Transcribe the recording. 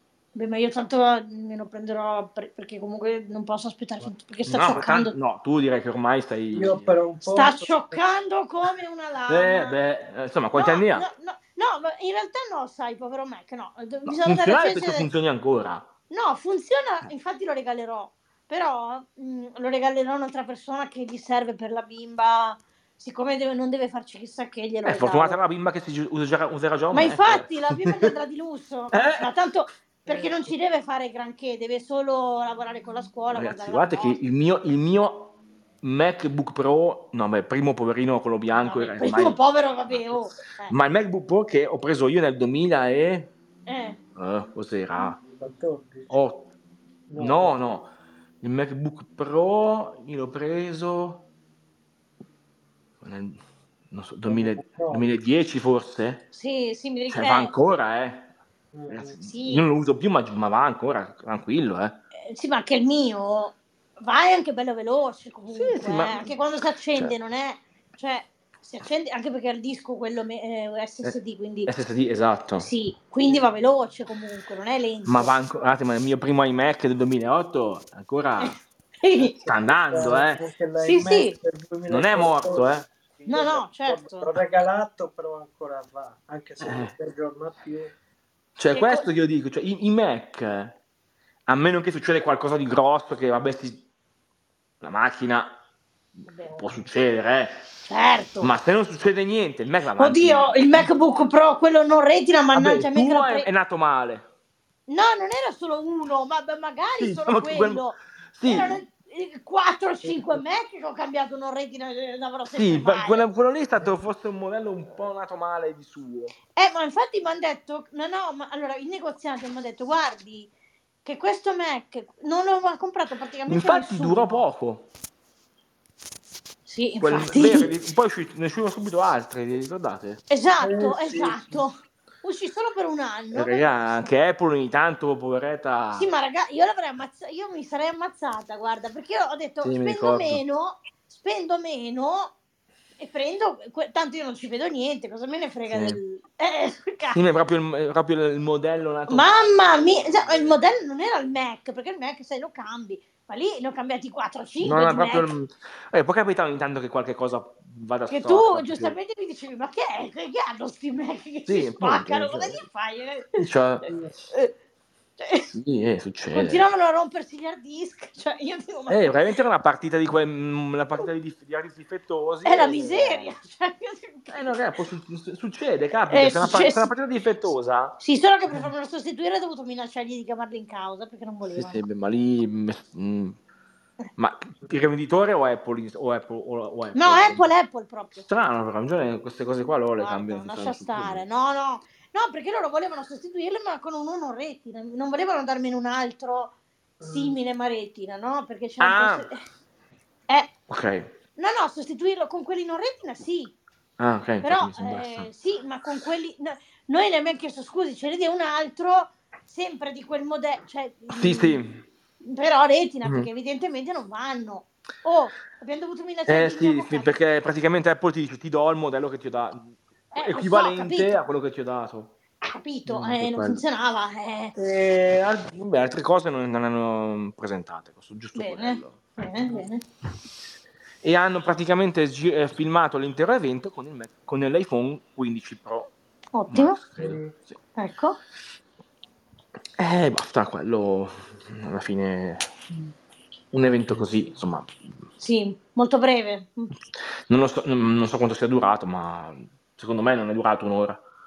Beh, ma io tanto me lo prenderò per- perché comunque non posso aspettare fin- perché sta no, scioccando. tan- no, tu direi che ormai stai... Io per un po'... Sta scioccando come una lama. Eh, beh, eh, insomma, quanti No, anni ha? No, no, no, ma in realtà no, sai, povero Mac, no. No, Bisogna andare a funzionale accendere- perché funzioni ancora. No, funziona, infatti lo regalerò, però mh, lo regalerò a un'altra persona che gli serve per la bimba, siccome deve- non deve farci chissà che glielo È Eh, fortunata regalo. la bimba che si gi- userà, userà già un Ma Mac. infatti la bimba gli andrà di lusso, Eh? ma tanto perché non ci deve fare granché, deve solo lavorare con la scuola. Ragazzi, guardate guardare la che il mio, il mio MacBook Pro, no, beh, primo poverino quello bianco, Vabbè, era primo ormai- povero, vabbè, oh, eh. ma il MacBook Pro che ho preso io nel 2000 e Eh, eh, Ah. cos'era? 14. Oh, Eh, no, no. Il MacBook Pro io l'ho preso nel non so, 2000 2010 forse? sì, sì, Cioè, mi ricordo. va ancora, eh. Mm. Ragazzi, Sì. Io non lo uso più, ma, ma va ancora, tranquillo, eh. Eh, sì, ma anche il mio vai anche bello veloce comunque, Sì, sì, eh, ma- anche quando si accende cioè- non è... Cioè, si accende anche perché è il disco quello me- eh, SSD, quindi... SSD, esatto. Sì, quindi va veloce comunque, non è lento. Ma va ancora, guardate, ma il mio primo iMac del 2008 ancora Eh, Sì, sta andando, eh. Anche l'iMac Sì, sì. del 2014. Non è morto, eh. No, no, certo. L'ho regalato, però ancora va, anche se non Eh. si aggiorna più. Cioè, Che questo co- che io dico, cioè, i, i Mac, a meno che succeda qualcosa di grosso, che vabbè, si- la macchina vabbè, può succedere, certo. eh. Ma se non succede niente, il Mac va avanti. Oddio, il MacBook Pro, quello non retina, Vabbè, mannaggia, a me che tuo lo è, pre- è nato male. No, non era solo uno, ma ma magari Sì, solo diciamo che quel- quello. Sì, Erano 4 o 5 Mac che ho cambiato non retina, eh, andavano sempre sì, ma male. quello, quello lì è stato forse un modello un po' nato male di suo. Eh, ma infatti mi hanno detto, no, no, ma allora il negoziante mi ha detto, guardi, che questo Mac non lo ha comprato praticamente Infatti nessuno. durò poco. Sì, Quel- infatti. vero, li- poi usci- ne uscirono subito altri, vi ricordate? Esatto, Eh, sì. esatto. Uscì solo per un anno. Raga, anche Apple ogni tanto, poveretta. Sì, ma raga, io l'avrei ammazzata, io mi sarei ammazzata, guarda, perché io ho detto Sì, mi spendo ricordo. meno, spendo meno e prendo, que- tanto io non ci vedo niente, cosa me ne frega Sì. del... Eh, cazzo. Sì, ma è proprio il, è proprio il modello nato Mamma mia, cioè, il modello non era il Mac, perché il Mac sai lo cambi, ma lì ne ho cambiati 4-5 Non è di proprio Mac. il- eh, può capitare ogni tanto che qualche cosa vada Che storta, tu perché- giustamente mi dicevi, ma che è? Che che hanno sti Mac che Sì, si appunto, spaccano? cioè. Cosa gli fai? Eh, Cioè, eh, cioè, sì, eh, succede. continuavano a rompersi gli hard disk, cioè io dico, ma Eh, veramente era una partita di quel, mm, una partita di, dif- di arti difettosi. è la eh. miseria. Cioè, io dico, Eh, no, raga, può su- su- succede, capita. Eh, se, è una par- succede. se è una partita difettosa. Sì, solo che per farmelo sostituire ho dovuto minacciargli di chiamarli in causa perché non Sì, volevano. sì, beh, ma lì. mm, mm, ma il rivenditore o Apple? O Apple, o- o Apple? No, Apple, Apple proprio. Strano, però un giorno queste cose qua loro le Guarda, cambiano. lascia stare, no, no, no, perché loro volevano sostituirlo ma con un uno retina, non volevano darmene un altro simile ma retina, no? Perché c'è Ah. un po' se- eh, Ok. no, no, sostituirlo con quelli non retina, sì, Ah, ok. infatti però mi sembra eh, strano. sì, ma con quelli no, noi ne abbiamo chiesto scusi, ce ne dia un altro sempre di quel modello, cioè Sì, sì. però retina Mhm. perché evidentemente non vanno. Oh, abbiamo dovuto minacciare Eh, di sì, convocare. sì, perché praticamente Apple ti dice ti do il modello che ti ho dato. Eh, lo so, equivalente capito. a quello che ti ho dato. capito, Mm, eh, per non quello. funzionava, eh. E al- vabbè, altre cose non, non hanno presentate, questo giusto Bene. modello. Bene, bene. E hanno praticamente gi- eh, filmato l'intero evento con, il Mac- con l'iPhone 15 Pro. Ottimo, Max, credo. Sì. ecco. Eh, basta, quello alla fine un evento così, insomma, Sì, molto breve. non, lo so, non non so quanto sia durato, ma secondo me non è durato un'ora.